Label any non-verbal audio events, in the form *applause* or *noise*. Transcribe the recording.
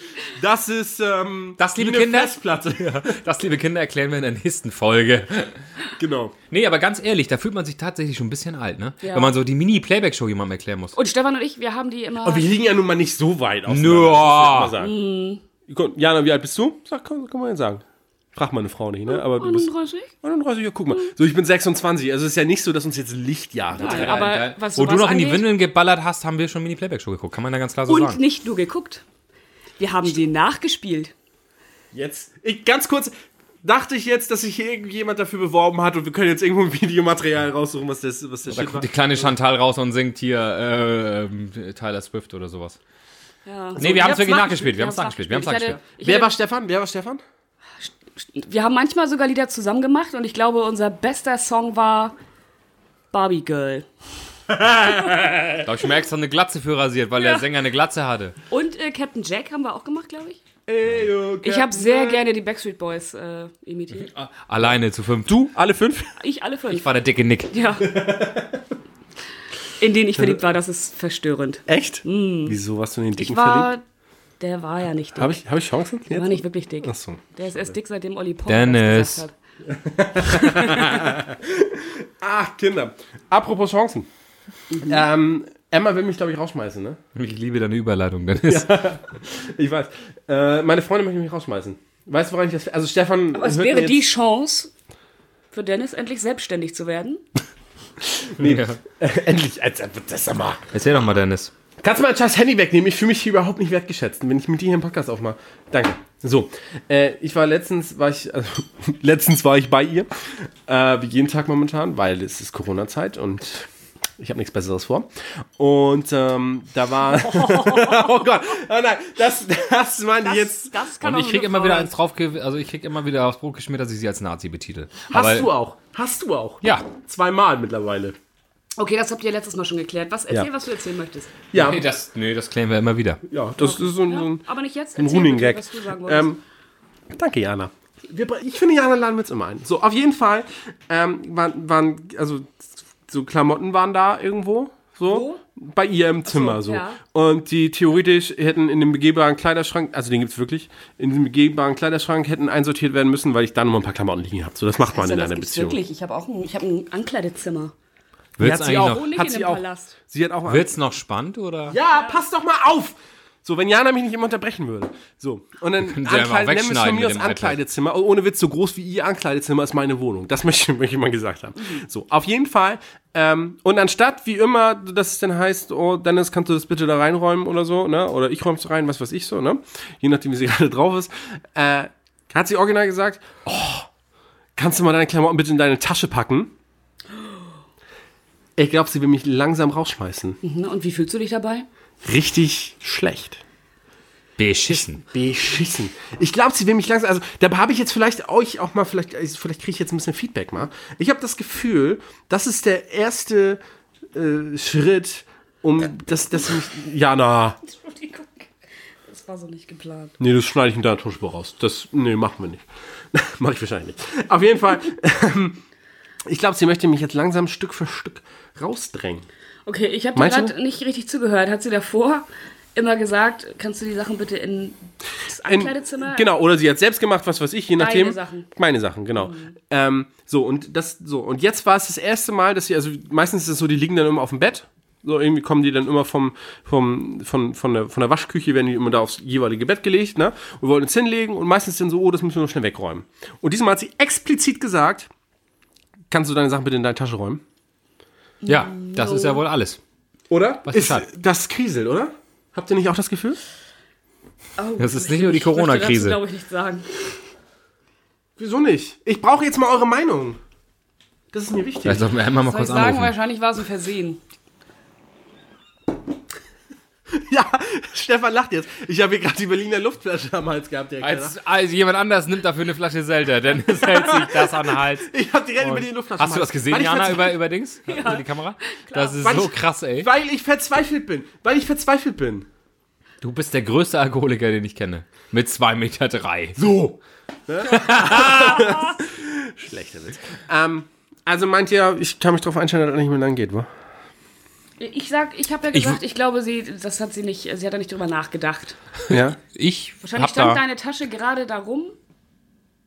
Das ist ähm, Das, wie liebe eine Kinder? *laughs* Festplatte. Das, liebe Kinder, erklären wir in der nächsten Folge. Genau. Nee, aber ganz ehrlich, da fühlt man sich tatsächlich schon ein bisschen alt, ne? Ja. Wenn man so die Mini-Playback-Show jemandem erklären muss. Und Stefan und ich, wir haben die immer. Aber wir liegen ja nun mal nicht so weit aus. Nö. Jana, wie alt bist du? Sag, kann, kann man ja sagen. Frag mal eine Frau nicht, ne? Aber du bist 31? 31, ja, guck mal. So, ich bin 26. Also es ist ja nicht so, dass uns jetzt Lichtjahre trennen. Aber was Wo du sowas noch in die angeht- Windeln geballert hast, haben wir schon Mini-Playback-Show geguckt. Kann man da ganz klar so Und sagen. nicht nur geguckt. Wir haben die nachgespielt. Jetzt, ich, ganz kurz, dachte ich jetzt, dass sich hier irgendjemand dafür beworben hat und wir können jetzt irgendwo ein Videomaterial raussuchen, was das, was das Da Shit war. kommt die kleine Chantal raus und singt hier äh, ähm, Tyler Swift oder sowas. Ja. Also, Nee, wir haben es wirklich nachgespielt. Wir haben haben's es nachgespielt. Wir haben es nachgespielt. Ich hatte- ich Wer war hatte- Stefan? Wer war Stefan? Wir haben manchmal sogar Lieder zusammen gemacht und ich glaube, unser bester Song war Barbie Girl. Da ich merkst, hat eine Glatze für rasiert, weil der Sänger eine Glatze hatte. Und äh, Captain Jack haben wir auch gemacht, glaube ich. Ey, yo, Ich habe sehr gerne die Backstreet Boys äh, imitiert. Mhm. Ah. Alleine zu fünf. Du? alle fünf? Ich alle fünf. Ich war der dicke *laughs* Nick. ja. In den *laughs* ich verliebt war, das ist verstörend. Echt? Wieso warst du in den Mm. Ich Dicken verliebt? war. Der war ja nicht dick. Habe ich, hab ich Chancen? der Jetzt? war nicht wirklich dick. Ach so. Der ist erst dick, seitdem Olli Pocher Dennis. das gesagt hat. Ach, Ah, Kinder. Apropos Chancen. Mhm. ähm, Emma will mich, glaube ich, rausschmeißen, ne? Ich liebe deine Überleitung, Dennis. Ich weiß. Äh, meine Freunde möchten mich rausschmeißen. Weißt du, woran ich das. Also, Stefan. Aber es hört wäre mir die jetzt- Chance für Dennis, endlich selbstständig zu werden. Ja. *laughs* Endlich. Als, als, das sag mal. Erzähl doch mal, Dennis. Kannst du mal ein scheiß Handy wegnehmen? Ich fühle mich hier überhaupt nicht wertgeschätzt, wenn ich mit dir hier einen Podcast aufmache. Danke. So, äh, ich war letztens, war ich, also, *laughs* letztens war ich bei ihr, äh, wie jeden Tag momentan, weil es ist Corona-Zeit und ich habe nichts Besseres vor. Und ähm, da *laughs* war, oh Gott, oh nein, das, das meine ich jetzt. das Und auch ich eine krieg immer Frau wieder sein. eins drauf, ge- also ich krieg immer wieder aufs Brot geschmiert, dass ich sie als Nazi betitel. Hast Aber- du auch, hast du auch. Ja. Zweimal mittlerweile. Okay, das habt ihr letztes Mal schon geklärt. Was, erzähl, Ja. was du erzählen möchtest. Ja, Nee, das, nee, das klären wir immer wieder. ja das ist so ein, Ja, so ein aber nicht jetzt. Ein Erzähl Ähm, Running bitte, Gag. Was du sagen wolltest. Ähm, danke, Jana. Wir, bra- ich finde, Jana laden wir jetzt immer ein. So, auf jeden Fall ähm, waren, waren, also so Klamotten waren da irgendwo. So. Bei ihr im Zimmer so. ja. Und die theoretisch hätten in dem begehbaren Kleiderschrank, also den gibt es wirklich, in dem begehbaren Kleiderschrank hätten einsortiert werden müssen, weil ich da nochmal ein paar Klamotten liegen habe. So, das macht man Also, in das einer gibt's Beziehung. Wirklich, ich habe auch ein, ich hab ein Ankleidezimmer. Wird's hat sie eigentlich auch. noch, Oh, nicht Hat in sie dem auch. Palast. Sie hat auch wird's noch spannend oder? Ja, pass doch mal auf! So, wenn Jana mich nicht immer unterbrechen würde. So. Und dann *laughs* können sie ja mal Ankleide- nennen wir es wegschneiden von mit mir aus dem iPad. Ankleidezimmer. Oh, Ohne Witz, so groß wie ihr Ankleidezimmer ist meine Wohnung. Das möchte, möchte ich *laughs* mal gesagt haben. Mhm. So, auf jeden Fall. Ähm, und anstatt, wie immer, dass es dann heißt, oh, Dennis, kannst du das bitte da reinräumen oder so, ne? Oder ich räum's rein, was weiß ich so, ne? Je nachdem, wie sie *laughs* gerade drauf ist. Äh, hat sie original gesagt, oh, kannst du mal deine Klamotten bitte in deine Tasche packen? Ich glaube, sie will mich langsam rausschmeißen. Mhm, Und wie fühlst du dich dabei? Richtig schlecht. Beschissen. Beschissen. Ich glaube, sie will mich langsam. Also, da habe ich jetzt vielleicht euch auch mal, vielleicht, also, vielleicht kriege ich jetzt ein bisschen Feedback mal. Ich habe das Gefühl, das ist der erste äh, Schritt, um das, das mich. Jana. *laughs* Entschuldigung. Das war so nicht geplant. Nee, das schneide ich in deiner Tonspur raus. Das, nee, machen wir nicht. *laughs* Mache ich wahrscheinlich nicht. Auf jeden Fall, *laughs* ähm, ich glaube, sie möchte mich jetzt langsam Stück für Stück rausdrängen. Okay, ich habe Meinst du? gerade nicht richtig zugehört. Hat sie davor immer gesagt, kannst du die Sachen bitte in das In- Ankleidezimmer? Genau, oder sie hat selbst gemacht, was weiß ich, je nachdem. Sachen. Meine Sachen, genau. Ähm, so, und das, so, und jetzt war es das erste Mal, dass sie, also meistens ist es so, die liegen dann immer auf dem Bett. So, irgendwie kommen die dann immer vom, vom, von, von, der, von der Waschküche, werden die immer da aufs jeweilige Bett gelegt, ne? Und wollten es hinlegen und meistens dann so, oh, das müssen wir noch schnell wegräumen. Und diesmal hat sie explizit gesagt, kannst du deine Sachen bitte in deine Tasche räumen? Ja, das ist ja wohl alles. Oder? Was ist ist das? das kriselt, oder? Habt ihr nicht auch das Gefühl? Oh, Das ist ich- nicht nur die ich möchte Corona-Krise. dazu, glaube ich, nicht sagen. Wieso nicht? Ich brauche jetzt mal eure Meinung. Das ist mir wichtig. Vielleicht sollten Also, wir einmal mal Soll ich kurz sagen, anrufen. wahrscheinlich war es ein Versehen. *laughs* Ja, Stefan lacht jetzt. Ich habe hier gerade die Berliner Luftflasche am Hals gehabt. Direkt danach. Als, als jemand anders nimmt dafür eine Flasche Zelda, Dennis *laughs* hält sich das an den Hals. ich habe direkt die Berliner Luftflasche am Hast du Hals. das gesehen, Weil ich Jana, verz- über, über Dings? Über die Kamera? Das ist Weil so ich- krass, ey. Weil ich verzweifelt bin. Weil ich verzweifelt bin. Du bist der größte Alkoholiker, den ich kenne. Mit 2,3 Meter. Drei. So. Schlechter Witz. Ähm, also meint ihr, ich kann mich drauf einstellen, dass das nicht mehr lang geht, wa? Ich sag, ich habe ja Ich w- gesagt, ich, glaube, sie, das hat sie nicht, sie hat da nicht drüber nachgedacht. *laughs* Ja. Ich Wahrscheinlich hab stand da, deine Tasche gerade da rum.